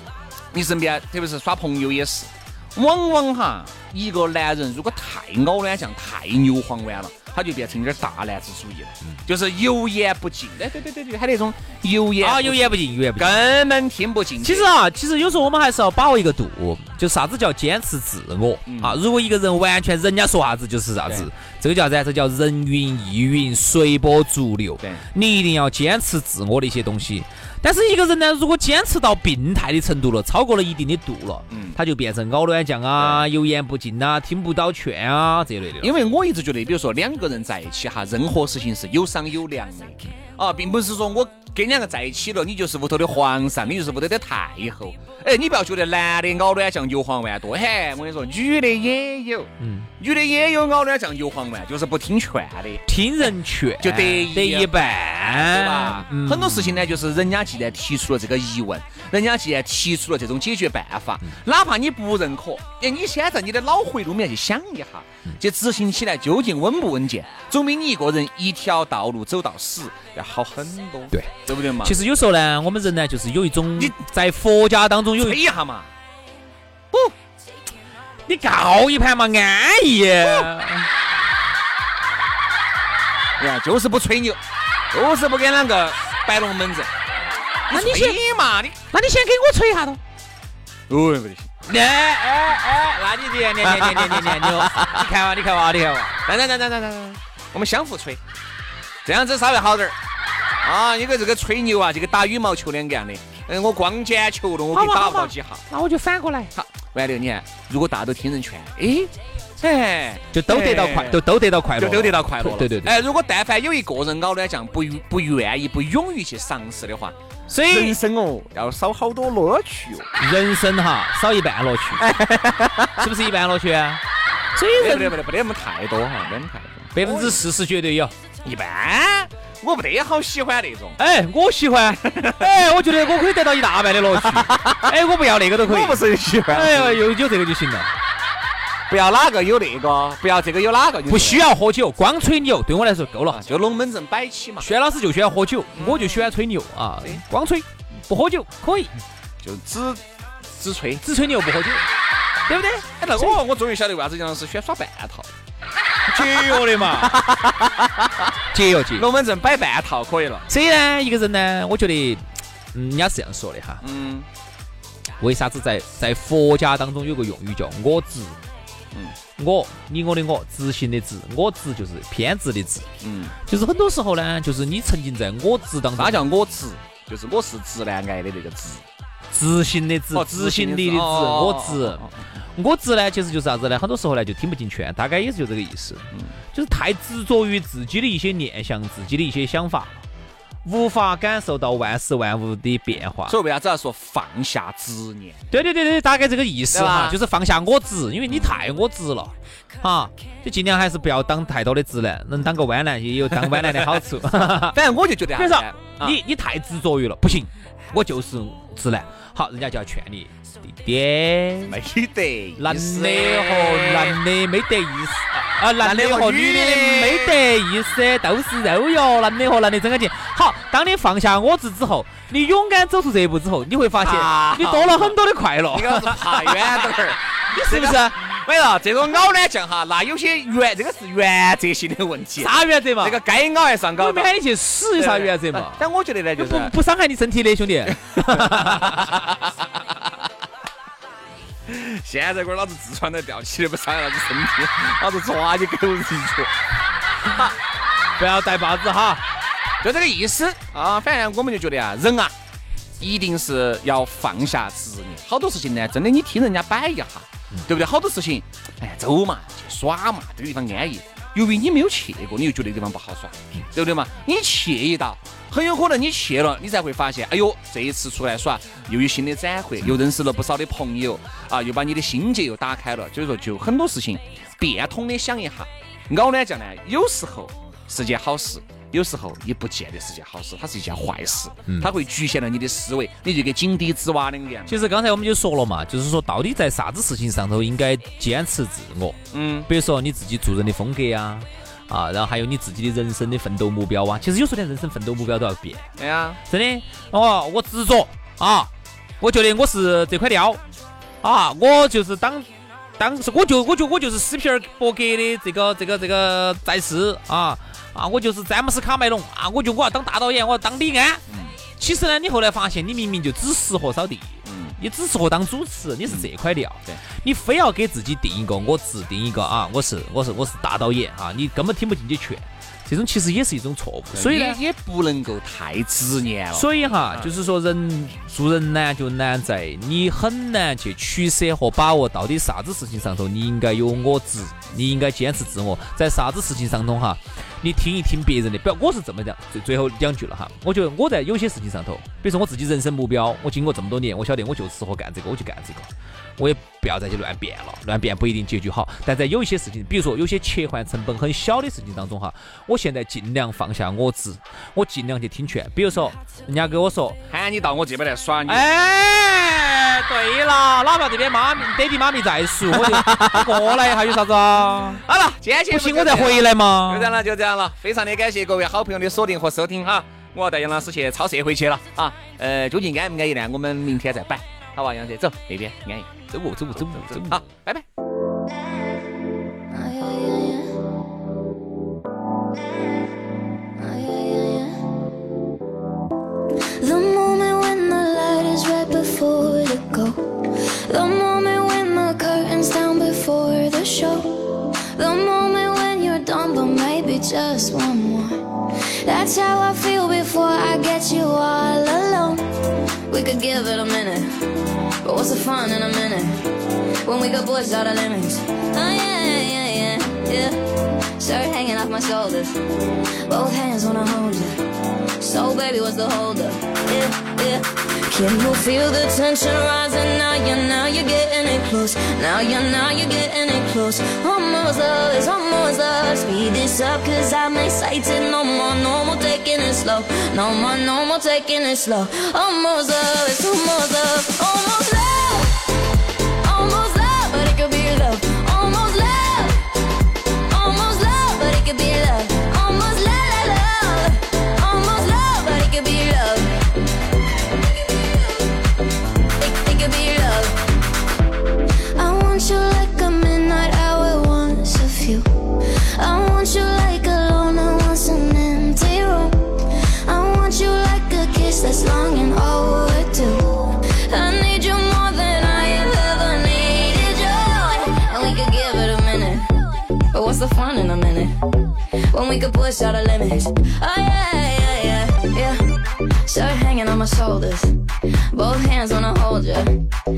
你身边，啊特别是耍朋友也是，往往哈，一个男人如果太咬卵像、太牛黄丸了，他就变成有点大男子主义了，就是油盐不进。哎，对对对对，他那种油盐嗯啊，不有眼不进，有眼不进。根本听不进去。其实啊，其实有时候我们还是要把握一个度，就啥子叫坚持自我、嗯啊。如果一个人完全人家说啥子就是啥子对，这个叫啥子啊？这叫人云亦云，随波逐流。对你一定要坚持自我的一些东西。但是一个人呢，如果坚持到病态的程度了，超过了一定的度了，嗯他就变成咬卵酱啊、油盐不进啊、听不到劝啊这一类的了。因为我一直觉得，比如说两个人在一起哈，任何事情是有商有量的啊，并不是说我跟两个在一起了，你就是屋头的皇上，你就是屋头的太后。哎，你不要觉得男的咬卵像牛黄丸多，嘿，我跟你说，女的也有，嗯，女的也有咬卵像牛黄丸，就是不听劝的，听人劝就得一得一半，对吧？嗯很多事情呢，就是人家既然提出了这个疑问，人家既然提出了这种解决办法，嗯哪怕你不认可，哎，你先在你的脑回路里面去想一下，嗯去执行起来究竟稳不稳健，总比你一个人一条道路走到死要好很多，对对不对嘛？其实实有时候呢，我们人呢，就是有一种你在佛家当中有吹一一下嘛，你告一盘嘛，安逸。哦哎呀，就是不吹牛，就是不跟啷个摆龙门阵，那你先吹嘛，你那你先给我吹一下喽。哦，不得行。哎哎哎，那你这样，你你你你你你，你看嘛，你看嘛，你看嘛。来来来来来来来，我们相互吹，这样子稍微好点儿。啊，你跟这个吹牛啊，就跟打羽毛球两个样的。嗯，我光捡球了，我给打不到几下。那我就反过来，好，完了，你看，如果大家都听人劝，哎，哎，就都得到快，哎就都得到快乐，就都得到快乐了。对对对哎，如果但凡有一个人搞卵酱，不不愿意、不勇于去尝试的话，所人以生哦要少好多乐趣哦。人生哈少一半乐趣， 是不是一半乐趣啊？所没以得哎没得人没得没得那么太多哈，没得那么太多。百分之四十绝对有。一般，我不得好喜欢那种。哎，我喜欢。哎，我觉得我可以得到一大半的乐趣。哎，我不要那个都可以我。不是很喜欢。哎呦，有有这个就行了。不要哪个有那个，不要这个有哪个，不需要喝酒，光吹牛对我来说够了要，。啊就龙门阵摆起嘛，轩老师就喜欢喝酒，我就喜欢吹牛啊，光吹不喝酒可以，就只只吹。只吹牛不喝酒， 对不对？哎，那我我终于晓得为啥子杨老师喜欢耍半套，节约的嘛，节约节约。龙门阵摆半套可以了。所以呢，一个人呢，我觉得，嗯，人家是这样说的哈，嗯，为啥子在在佛家当中有个用语叫“我执”？嗯，我你我的我，执行的执，我执就是偏执的执，嗯，就是很多时候呢，就是你沉浸在我执当中，啥叫我直？就是我是直男癌的那个直。哦执行的执，哦执行力的哦执，我执。我执呢，其实就是啥子呢？很多时候呢，就听不进劝，大概也是就这个意思，嗯就是太执着于自己的一些念想、自己的一些想法，无法感受到万事万物的变化。所以为啥子要说放下执念？对对对对，大概这个意思对哈吧，就是放下我执，因为你太我执了。啊，就尽量还是不要当太多的直男，能当个弯男也有当弯男的 好处。 反正我就觉得啥子呢，啊你你太执着于了，不行，我就是直男。好，人家就要劝你，弟弟，没得男意思的和男的没哦得意思啊，男的和女的男的和女的没得意思，都是肉哟。男的和男的真感情。哎好，当你放下我执之后，你勇敢走出这一步之后，你会发现啊你多了很多的快乐你，给老子爬远点儿， 是不是？我跟你说，这种咬呢酱哈，那有些原这个是原则性的问题，啥原则嘛？这个该咬还是要我咬没到。喊你去死，有啥原则嘛哎？但我觉得呢，就是不不伤害你身体的兄弟，现在龟儿老子痔疮都吊起的，不伤害老子身体，老子抓就给我一戳，不要带把子哈。就这个意思啊。反正我们就觉得啊，人啊，一定是要放下执念。好多事情呢，真的你听人家摆一下，对不对？好多事情，哎，走嘛，去耍嘛，这个地方安逸。由于你没有去过，你就觉得这个地方不好耍，对不对嘛？你去一道，很有可能你去了，你才会发现，哎呦，这一次出来耍，又有新的展会，又认识了不少的朋友，啊，又把你的心界又打开了。所以说，就很多事情变通的想一下，熬呢酱呢，有时候是件好事。有时候也不见得是件好事，它是一件坏事，它会局限了你的思维，你就跟井底之蛙两个样。其实刚才我们嗯就说了嘛，就是说到底在啥子事情上头应该坚持自我，嗯，比如说你自己做人的风格呀、啊，然后还有你自己的人生的奋斗目标啊。其实有时候连人生奋斗目标都要变，哎呀，真的哦，我执着啊，我觉得我是这块料啊，我就是当当时我就我就我就是斯皮尔伯格的这个这个这个在世啊啊，我就是詹姆斯卡梅隆啊，我就我要当大导演，我要当李安。其实呢，你后来发现你明明就只适合扫地。嗯，你只适合当主持，你是这块料。对，你非要给自己定一个，我自定一个啊，我是我是我是大导演啊，你根本听不进去劝，这种其实也是一种错误。所以呢也，也不能够太执念了。所以哈，就是说人做人呢，就难在你很难去取舍和把握，到底啥子事情上头你应该有我执，你应该坚持自我，在啥子事情上头哈，你听一听别人的。不要，我是这么讲，最最后两句了哈。我觉得我在有些事情上头，比如说我自己人生目标，我经过这么多年，我晓得我就适合干这个，我就干这个，我也不要再去乱变了，乱变不一定结局好。但在有一些事情，比如说有些切换成本很小的事情当中哈，我现在尽量放下我执，我尽量去听劝。比如说，人家跟我说，喊你到我这边来耍你，哎，对了，哪怕这边妈咪、爹地、妈咪在熟， 我就我过来一下有啥子啊？好了，今天节不目行，就我再这样回来嘛。就这样了，就这样了。非常的感谢各位好朋友的锁定和收听哈。我要带杨老师去抄社会去了啊。呃，究竟安不安逸呢？我们明天再摆，好吧？杨姐，走那边安逸，走哦，走哦，走哦，走哦，好，拜拜。Oh, The moment when the light is red before the go. The moment when the curtain's down before the show. The moment when you're done, but maybe just one more. That's how I feel before I get you all alone. We could give it a minute, but what's the fun in a minute? When we got boys out of limits. Oh, yeah, yeah, yeah, yeah. Start hanging off my shoulders. Both hands wanna hold you. So baby, what's the hold up? Yeah, yeah. Can you feel the tension rising? Now you're now you're getting it close. Now you're now you're getting it close. Almost us, almost us. Speed this up, cause I'm excited. No more, no more taking it slow. No more, no more taking it slow. Almost us, almost us, almost love. Almost love, but it could be love. Almost love. Almost love, but it could be love. Almost love, la, love. Almost love, but it could be love. It, it could be love. I want you like a midnight hour wants a few. I want you like a loner wants an empty room. I want you like a kiss that's long and overdue. I need you more than I have ever needed you. And we could give it a minute. But what's the fun in a minute? When we could push all the limits. Oh yeah, yeah, yeah, yeah. Start hanging on my shoulders. Both hands wanna hold you.